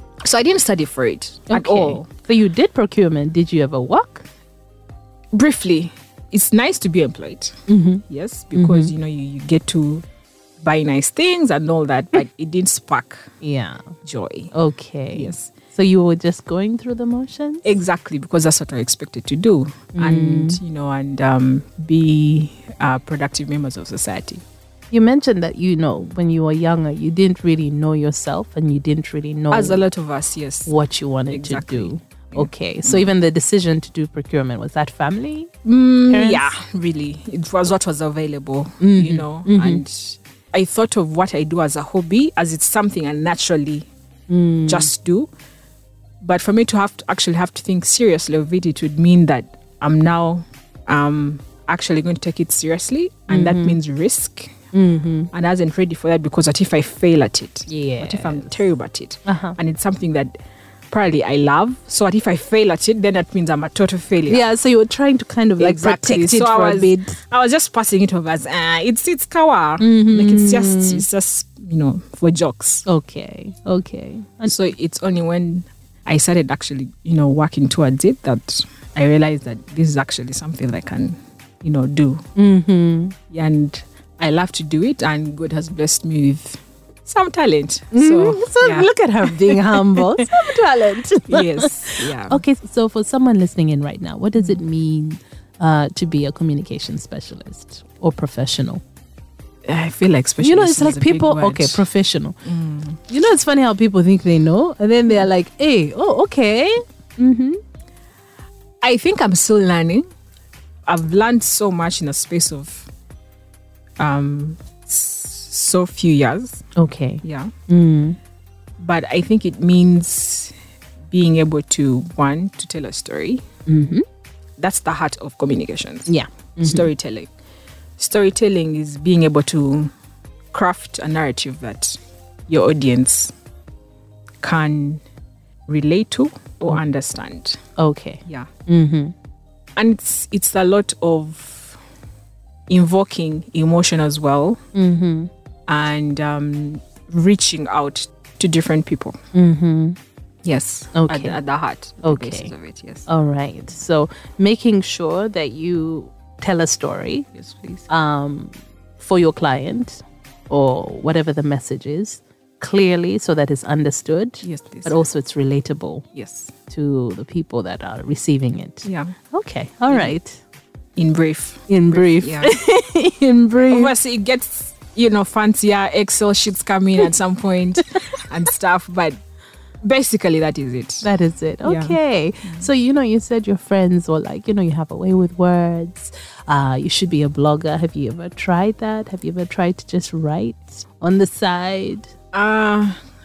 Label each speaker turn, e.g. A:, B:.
A: Yes. So I didn't study for it at
B: Okay.
A: all.
B: So you did procurement. Did you ever work?
A: Briefly, it's nice to be employed.
B: Mm-hmm.
A: Yes, because you know you, you get to buy nice things and all that, but it didn't spark
B: Yeah.
A: joy.
B: Okay.
A: Yes.
B: So you were just going through the motions?
A: Exactly, because that's what I expected to do,
B: Mm.
A: and you know, and um, be uh, productive members of society.
B: You mentioned that you know when you were younger, you didn't really know yourself and you didn't really know
A: As a lot of us, yes,
B: what you wanted
A: Exactly.
B: to do. Okay. So even the decision to do procurement was that family?
A: Mm,
B: parents? Mm-hmm.
A: yeah, really, it was what was available, you know, and I thought of what I do as a hobby, as it's something I naturally
B: Mm.
A: just do. But for me to have to actually have to think seriously of it, it would mean that I'm now um, actually going to take it seriously, and that means risk. Mm-hmm. And I wasn't ready for that because what if I fail at it? What if I'm terrible at it?
B: Uh-huh.
A: And it's something that probably I love. So what if I fail at it? Then that means I'm a total failure.
B: Yeah, so you were trying to kind of like protect it
A: So I
B: for
A: was,
B: a bit.
A: I was just passing it over as ah, it's it's kawa.
B: Mm-hmm.
A: Like it's just it's just you know for jokes.
B: Okay. Okay.
A: And so it's only when I started actually you know working towards it that I realized that this is actually something that I can you know do. Mm-hmm. And I love to do it, and God has blessed me with some talent. So,
B: Hmm? Mm-hmm. So
A: yeah.
B: look at her being humble. Some talent.
A: yes, yeah.
B: Okay, so for someone listening in right now, what does it mean uh, to be a communication specialist or professional?
A: I feel like special.
B: you know, it's like people, okay, professional.
A: Mm.
B: You know, it's funny how people think they know, and then they're like, hey, oh, okay.
A: I think I'm still learning. I've learned so much in a space of um s- so few years.
B: Okay.
A: Yeah. But I think it means being able to one to tell a story. Mm-hmm. That's the heart of communications.
B: Yeah.
A: Storytelling. Storytelling is being able to craft a narrative that your audience can relate to or understand.
B: Okay.
A: Yeah. Mm-hmm. And it's it's a lot of invoking emotion as well, mm-hmm. and um, reaching out to different people. Mm-hmm. Yes. At,
B: Okay.
A: the- at the heart. at the
B: Okay.
A: basis of it. Yes.
B: All right. So making sure that you tell a story
A: Yes, please.
B: um, for your client or whatever the message is clearly so that it's understood,
A: yes, please.
B: but also it's relatable
A: yes.
B: to the people that are receiving it.
A: Yeah.
B: Okay. all right.
A: In brief.
B: In brief.
A: Yeah. Oh,
B: In brief.
A: Obviously, it gets you know fancier. Excel sheets come in at some point and stuff, but basically that is it.
B: That is it.
A: Yeah. Mm.
B: Okay. So, you know, you said your friends were like, you know, you have a way with words. Uh, you should be a blogger. Have you ever tried that? Have you ever tried to just write on the side?
A: Uh,